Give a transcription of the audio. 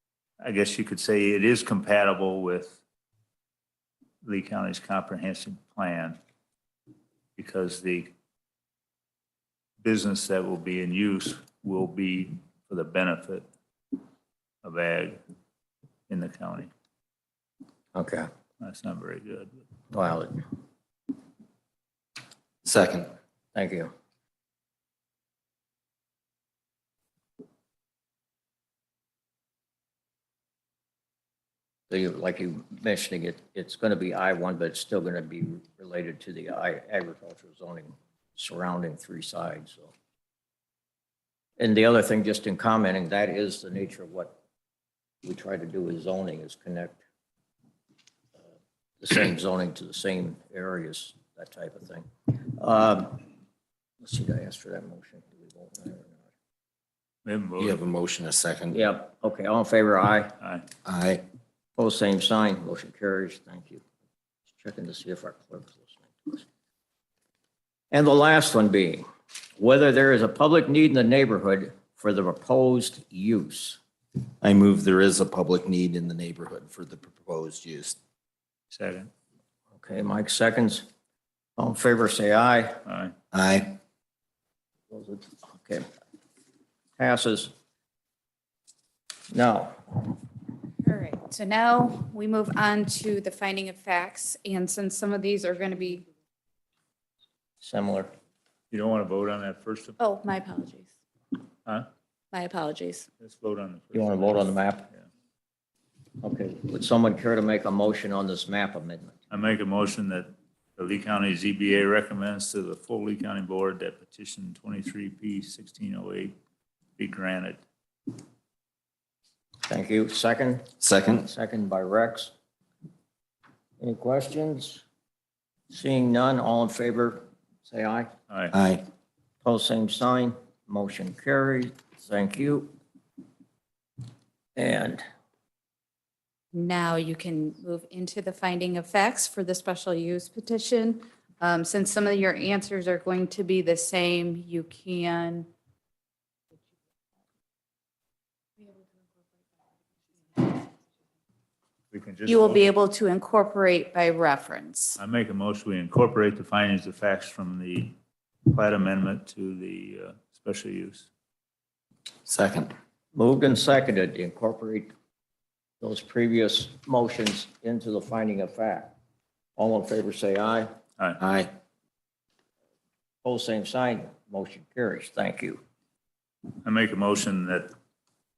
I guess you could say it is compatible with Lee County's comprehensive plan because the business that will be in use will be for the benefit of ag in the county. Okay, That's not very good. well, Second. thank you. So you, like you mentioning it, it's going to be I one, but it's still going to be related to the I agricultural zoning surrounding three sides, so. And the other thing, just in commenting, that is the nature of what we try to do with zoning is connect uh, the same zoning to the same areas, that type of thing. Um, Let's see, did I ask for that motion? Do we vote on it or We haven't voted. You have a motion, a second. not? Yep, okay, all in favor, aye. Aye. Aye. Pose same sign, motion carries, thank you. Just Checking to see if our clerk's listening to us. And the last one being, whether there is a public need in the neighborhood for the proposed use. I move there is a public need in the neighborhood for the proposed use. Second. Okay, Mike seconds. All in favor, say aye. Aye. Aye. Those are- Okay. Passes. Now, All right, so now we move on to the finding of facts, and since some of these are going to be, similar, You don't want to vote on that first, oh, my apologies, huh? my apologies. Let's vote on the first. you want to vote on the map? Yeah. Okay, would someone care to make a motion on this map amendment? I make a motion that the Lee County ZBA recommends to the full Lee County Board that petition twenty-three P sixteen oh eight be granted. Thank you. Second? Second. Second by Rex. Any questions? Seeing none, all in favor, say aye. Aye. Aye. Pose same sign, motion carried. Thank you. And Now you can move into the finding of facts for the special use petition. Um, Since some of your answers are going to be the same, you can. We can just You will vote. be able to incorporate by reference. I make a motion, we incorporate the findings of facts from the plat amendment to the uh, special use. Second. moved and seconded to incorporate those previous motions into the finding of fact. All in favor, say aye. Aye. Aye. Pose same sign, motion carries. Thank you. I make a motion that,